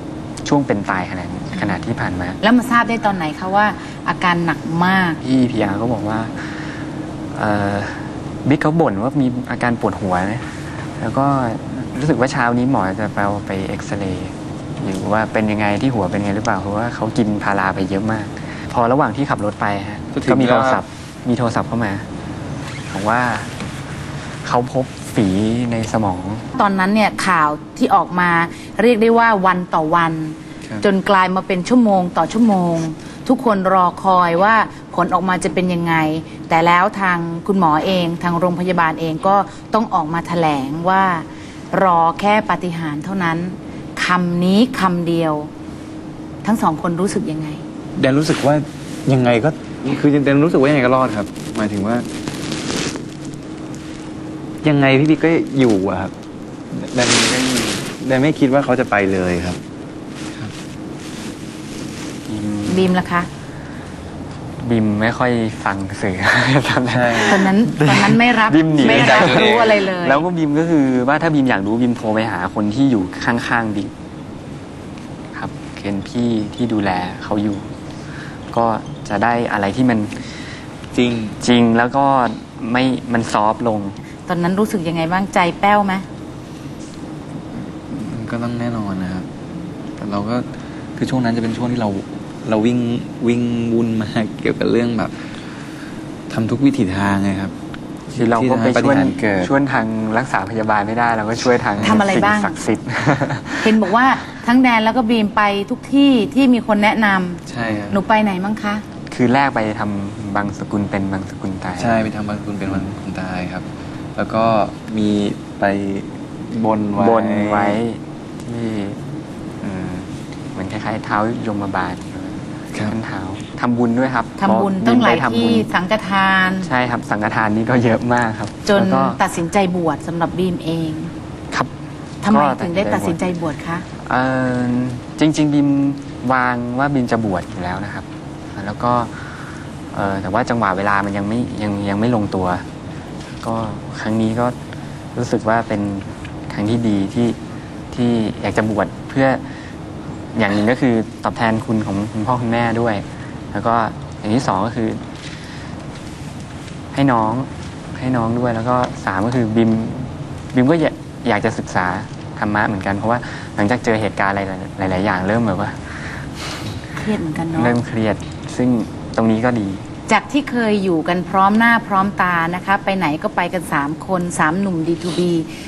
ช่วงเป็นตายขนาด ขนาดที่ผ่านมา แล้วมาทราบได้ตอนไหนคะว่าอาการหนักมาก พี่พีอาร์ก็บอกว่าเอ่อบิ๊กเขาบ่นว่ามีอาการปวดหัวนะแล้วก็รู้สึกว่าเช้านี้หมอจะไปเอาไปเอ็กซเรย์อยู่ว่าเป็นยังไงที่หัวเป็นยังไงหรือเปล่าเพราะว่าเขากินพาราไปเยอะมาก พอระหว่างที่ขับรถไปฮะก็ถึง ก็มีเวลาโทรศัพท์ มีโทรศัพท์เข้ามาบอกว่าเขาพบฝีในสมอง ตอนนั้นเนี่ยข่าวที่ออกมาเรียกได้ว่าวันต่อวันครับ จนกลายมาเป็นชั่วโมงต่อชั่วโมง ทุกคนรอคอยว่าผลออกมาจะเป็นยังไง แต่แล้วทางคุณหมอเองทางโรงพยาบาลเองก็ต้องออกมาแถลงว่ารอแค่ปาฏิหาริย์เท่านั้นคำนี้คำเดียว ทั้งสองคนรู้สึกยังไง แดนรู้สึกว่ายังไงก็คือแดนรู้สึกว่ายังไงก็รอดครับ หมายถึงว่า ยังไงพี่บิ๊กก็อยู่อะครับแดนแดนแดนไม่คิดว่าเขาจะไปเลยครับ บีมล่ะคะ บิมไม่ค่อยฟังสื่อ ตอนนั้นใช่ตอนนั้นตอนนั้นไม่รับบิมหนีไม่จากรับตัวเอง รู้อะไรเลยแล้วก็บิมก็คือว่าถ้าบิมอยากรู้บิมโทรไปหาคนที่อยู่ข้างๆบิมครับเป็นพี่ที่ดูแลเขาอยู่ ก็จะได้อะไรที่มันจริง จริงแล้วก็ไม่มันซอฟต์ลง ตอนนั้นรู้สึกยังไงบ้างใจแป้วไหมมันก็ต้องแน่นอนนะครับ แต่เราก็คือช่วงนั้นจะเป็นช่วงที่เรา เราวิ่งวิ่งวุ่นมากเกี่ยวกับเรื่องแบบทำทุกวิถีทางไงครับคือเราก็ไปที่ทำให้ช่วยปาฏิหาริย์เกิดช่วยทางรักษาพยาบาลไม่ได้ เราก็ช่วยทางทำอะไรสิ่บ้างศักดิ์สิทธิ์เห็นบอกว่าทั้งแดนแล้วก็บีมไปทุกที่ที่มีคนแนะนำใช่ครับหนูไปไหนมั้งคะ คือแรกไปทำบางสกุลเป็นบางสกุลตาย ใช่ไปทำบางคุณเป็นวันคุณตายครับ แล้วก็มีไปบนไว้บนไว้ที่อืมเหมือนคล้ายๆเท้ายมบาล ครับ ท่านเท้าทำบุญด้วยครับทำบุญเพต้องหลายบินไปทำที่บุญสังฆทาน ใช่ครับ สังฆทานนี่ก็เยอะมากครับจนแล้วก็ตัดสินใจบวชสำหรับบีมเองครับ ทำไมก็ถึงได้ตัดสินใจบวชคะเอ่อจริง ๆ บิมวางว่าบิมจะบวชอยู่แล้วนะครับ แล้วก็เอ่อแต่ว่าจังหวะเวลามันยังไม่ยังยังไม่ลงตัว ก็ครั้งนี้ก็รู้สึกว่าเป็นครั้งที่ดีที่ที่อยากจะบวชเพื่อ อย่างหนึ่งก็คือตอบแทนคุณของคุณพ่อคุณแม่ด้วย แล้วก็อย่างที่สองก็คือ ให้น้องให้น้องด้วย แล้วก็สามก็คือบิมบิมก็อยากอยากจะศึกษาธรรมะเหมือนกันเพราะว่าหลังจากเจอเหตุการณ์อะไรหลาย ๆ อย่างเริ่มแบบว่าเครียดเหมือนกันเนาะเริ่มเครียด ซึ่งตรงนี้ก็ดี จากที่เคยอยู่กันพร้อมหน้าพร้อมตานะคะ ไปไหนก็ไปกัน 3 คน3หนุ่ม D2B